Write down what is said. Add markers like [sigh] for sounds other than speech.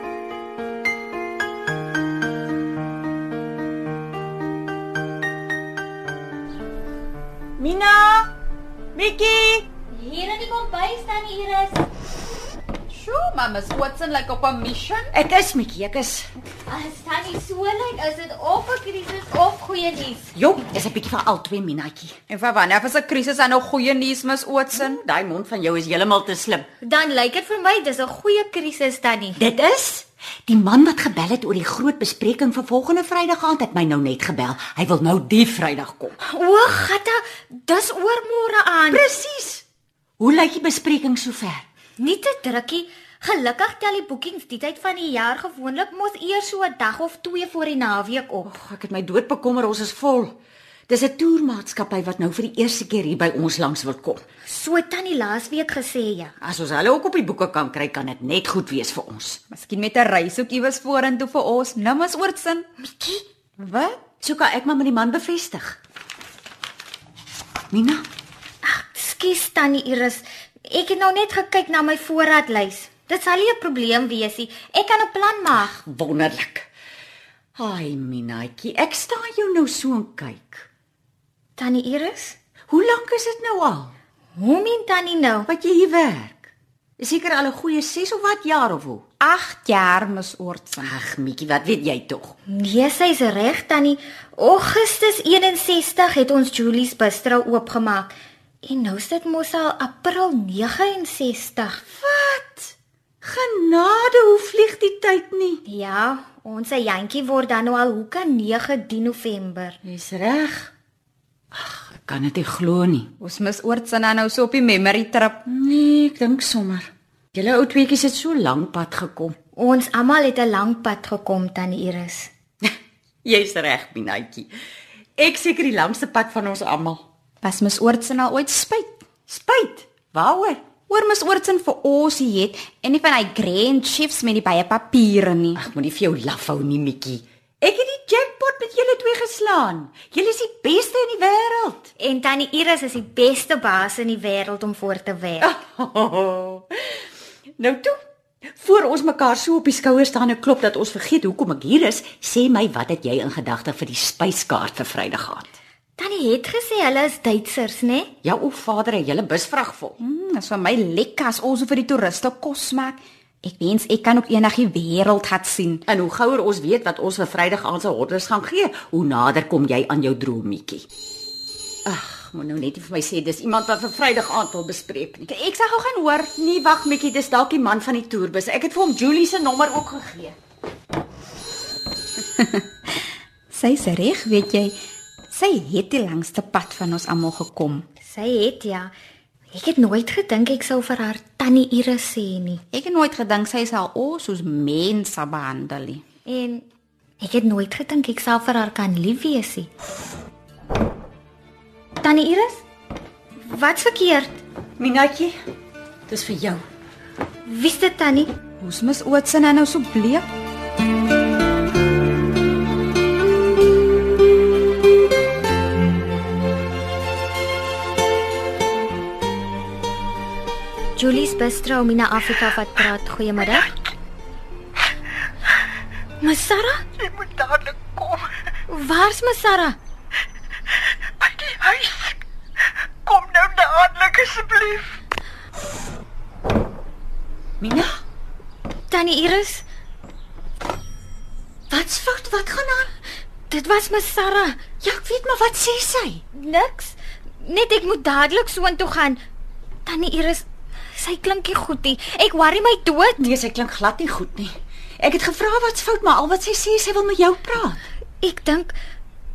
Mina! Mikkie! Hier in die kombuis staan die Iris. Sjoe, mamma, Watson lyk like op 'n mission. Ek is Mikkie, ek is. As tannie so lyk, is dit of 'n krisis of goeie nuus. Jong, dis 'n bietjie vir al twee Minatjie. En vir wanneer is 'n krisis aan 'n goeie nuus, Miss Watson? Daai mond van jou is heeltemal te slim. Dan lyk dit vir my dis 'n goeie krisis tannie. Dit is die man wat gebel het oor die groot bespreking vir volgende Vrydag aand het my nou net gebel. Hy wil nou die Vrydag kom. O, gatta, dis oor môre aan. Presies. Hoe lyk die bespreking sover? Nie te drukkie. Gelukkig tel die boekings die tyd van die jaar gewoonlik mos eers so 'n dag of 2 voor die naweek op. Och, ek het my dood bekommer, ons is vol. Dis 'n toermaatskappy wat nou vir die eerste keer hier by ons langs wil kom. So het tannie laasweek gesê ja. As ons hulle ook op die boeke kan kry, kan dit net goed wees vir ons. Miskien met 'n reis ook iewers vorentoe vir ons. Nou, Miss Watson. Mikkie, Wat? So kan ek maar met die man bevestig. Mina, Ag, skus tannie Iris. Ek het nou net gekyk na my voorraadlys. Dit sal nie 'n probleem wees nie. Ek kan 'n plan maak. wonderlik. Ai, Minaatjie, ek staan jou nou so en kyk. Tannie Iris? Hoe lank is dit nou al Hoe min tannie nou? wat jy hier werk? Seker al 'n goeie 6 of wat jaar of hoe? 8 jaar, Miss Watson. Ag, Mikkie, wat weet jy tog? Nee, sy's reg tannie. Augustus 61 het ons Julie's Bistro oopgemaak. En nou is dit mos al April 69. Genade, hoe vlieg die tyd nie. Ja, ons se jantjie word dan nou al hoeka 9 November. Jy's reg. Ag, ek kan dit nie glo nie. Ons Miss Watson nou so op die memory trip. Nee, ek dink sommer. Julle ou tweeetjies het so lank pad gekom. Ons almal het 'n lang pad gekom tannie Iris. Jy's reg, Minaatjie. Ek seker die langste pad van ons almal. Was Miss Watson al ooit spyt? Spyt. Waaroor? Oor Miss Watson vir ons hier het en nie van hy grand chiefs met die baie papiere nie. Ag, moenie vir jou laf hou nie, Mikkie. Ek het die jackpot met julle twee geslaan. Julle is die beste in die wêreld. En tannie Iris is die beste baas in die wêreld om voor te werk. [laughs] Ah. nou toe. Voor ons mekaar so op die skouers staan en klop dat ons vergeet hoekom ek hier is, sê my wat het jy in gedagte vir die spyskaart vir Vrydag aand? Tannie het gesê hulle is Duitsers, né? Nee? Jou ou vader het julle busvrag vol. Mm, dis vir my lekker as ons vir die toeriste kos maak. Ek wens ek kan ook eendag die wêreld gaan sien. En hoe gouer ons weet wat ons vir Vrydag aan se hordes gaan gee, hoe nader kom jy aan jou droomietjie. Ag, moet nou net nie vir my sê dis iemand wat vir Vrydag aand wil bespreek nie. Ek sê gou gaan hoor. Nee, wag Mikkie, dis dalk die man van die toerbus. Ek het vir hom Julie se nommer ook [laughs] gegee. Sy's reg, weet jy. Sy het die langste pad van ons almal gekom. Sy het ja. Ek het nooit gedink ek sou vir haar tannie Iris sê nie. Ek het nooit gedink sy sal ons soos mense behandel nie. En ek het nooit gedink ek sal vir haar kan lief wees nie. Tannie Iris? Wat verkeerd? Minatjie, dis vir jou. Wie's dit tannie? Hoe's mis Ootsen nou so bleek? Julie's Bistro Mina Afrika wat praat. Goeiemiddag. Masara? Jy moet dadelik kom Waar's Masara? by die huis. Kom nou dadelik asseblief. Mina, Tannie Iris? wat's fout? Wat gaan aan? Dit was Masara. Ja, ek weet maar wat sê sy? Niks. Net ek moet dadelik soontoe gaan. Tannie Iris, sy klink nie goed nie. Ek worry my dood. Nee, sy klink glad nie goed nie. Ek het gevra wat's fout, maar al wat sy sê, sy wil met jou praat. Ek dink